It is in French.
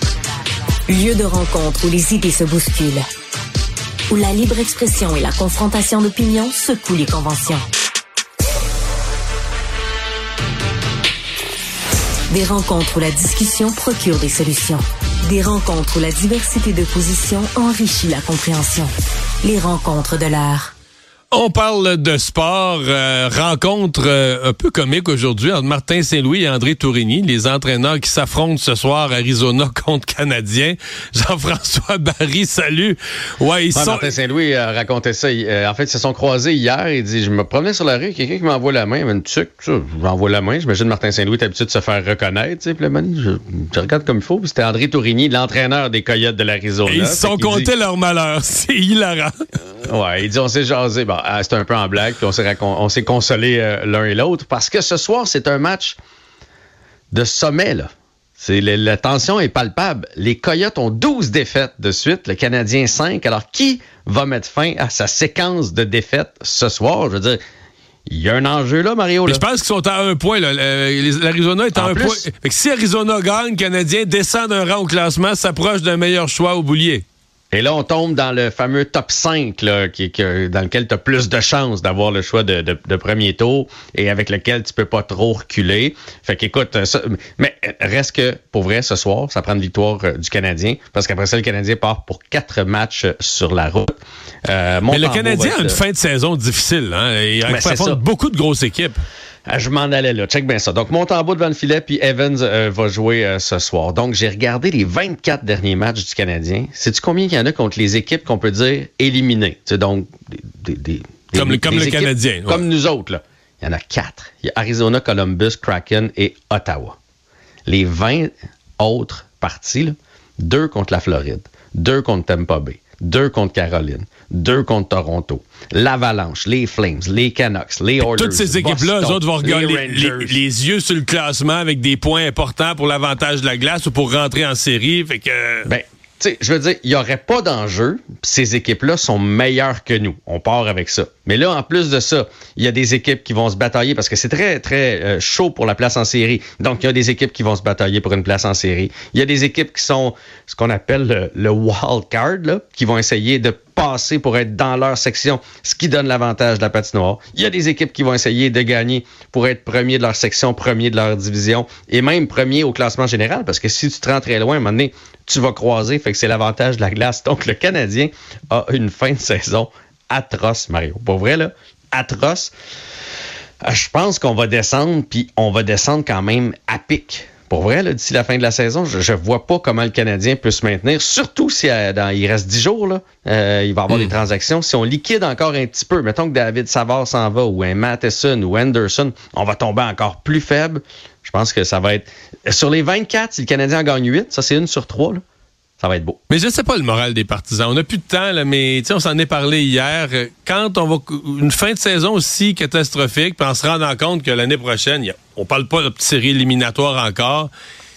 Lieu de rencontre où les idées se bousculent. Où la libre expression et la confrontation d'opinions secouent les conventions. Des rencontres où la discussion procure des solutions. Des rencontres où la diversité de positions enrichit la compréhension. Les rencontres de l'art. On parle de sport. Euh, rencontre euh, un peu comique aujourd'hui entre Martin Saint-Louis et André Tourigny, les entraîneurs qui s'affrontent ce soir Arizona contre Canadien. Jean-François Barry, salut. Ouais, ils sont... Martin Saint-Louis a raconté ça. Euh, en fait, ils se sont croisés hier. Il dit, je me promenais sur la rue, quelqu'un qui m'envoie la main. Il une tuque, je m'envoie la main. J'imagine Martin Saint-Louis est habitué de se faire reconnaître. Puis je, je, regarde comme il faut. C'était André Tourigny, l'entraîneur des Coyotes de l'Arizona. Ils se sont comptés leur malheur. C'est hilarant. Ouais, il dit, on s'est jasé. Bon, ah, c'est un peu en blague, puis on s'est, consolé euh, l'un et l'autre, parce que ce soir, c'est un match de sommet, là. C'est, la, tension est palpable. Les Coyotes ont 12 défaites de suite, le Canadien 5. Alors, qui va mettre fin à sa séquence de défaites ce soir? Je veux dire, il y a un enjeu là, Mario. je pense qu'ils sont à un point. L'Arizona est à un point. si Arizona gagne, le Canadien descend d'un rang au classement, s'approche d'un meilleur choix au boulier. Et là, on tombe dans le fameux top 5, là, qui, dans lequel tu as plus de chances d'avoir le choix de, de, premier tour et avec lequel tu peux pas trop reculer. Fait qu'écoute, mais reste que, pour vrai, ce soir, ça prend une victoire euh, du Canadien, parce qu'après ça, le Canadien part pour quatre matchs sur la route. Euh, mais le Canadien a une fin de saison difficile. Hein? Il affronte beaucoup de grosses équipes. Ah, je m'en allais là. Check bien ça. Donc, Montembeau devant le filet, puis Evans euh, va jouer euh, ce soir. Donc, j'ai regardé les 24 derniers matchs du Canadien. Sais-tu combien il y en a contre les équipes qu'on peut dire éliminées? C'est donc, des, comme, le, comme le Canadien. Comme nous autres, là. Il y en a quatre. Il y a Arizona, Columbus, Kraken et Ottawa. Les 20 autres parties, là, deux contre la Floride, deux contre Tampa Bay, deux contre Caroline, deux contre Toronto, l'Avalanche, les Flames, les Canucks, les Oilers. Toutes ces équipes-là, eux autres vont regarder les, yeux sur le classement avec des points importants pour l'avantage de la glace ou pour rentrer en série. Fait que. Ben, je veux dire, il n'y aurait pas d'enjeu. Ces équipes-là sont meilleures que nous. On part avec ça. Mais là, en plus de ça, il y a des équipes qui vont se batailler parce que c'est très, très euh, chaud pour la place en série. Donc, il y a des équipes qui vont se batailler pour une place en série. Il y a des équipes qui sont ce qu'on appelle le, wild card, là, qui vont essayer de pour être dans leur section, ce qui donne l'avantage de la patinoire. Il y a des équipes qui vont essayer de gagner pour être premier de leur section, premier de leur division et même premier au classement général parce que si tu te rends très loin, à un tu vas croiser. Fait que c'est l'avantage de la glace. Donc, le Canadien a une fin de saison atroce, Mario. Pour vrai, là, atroce. Euh, je pense qu'on va descendre, puis on va descendre quand même à pic. Pour vrai, d'ici la fin de la saison, je ne vois pas comment le Canadien peut se maintenir, surtout si euh, dans, il reste 10 jours, là, euh, il va y avoir des hmm. transactions. Si on liquide encore un petit peu, mettons que David Savard s'en va, ou un Matheson ou Anderson, on va tomber encore plus faible. Je pense que ça va être... Sur les 24, si le Canadien en gagne 8, ça c'est une sur trois, là, ça va être beau. Mais je ne sais pas le moral des partisans. On n'a plus de temps, là, mais on s'en est parlé hier. Quand on va une fin de saison aussi catastrophique, puis en se rendant compte que l'année prochaine, y on parle pas de petite série éliminatoire encore.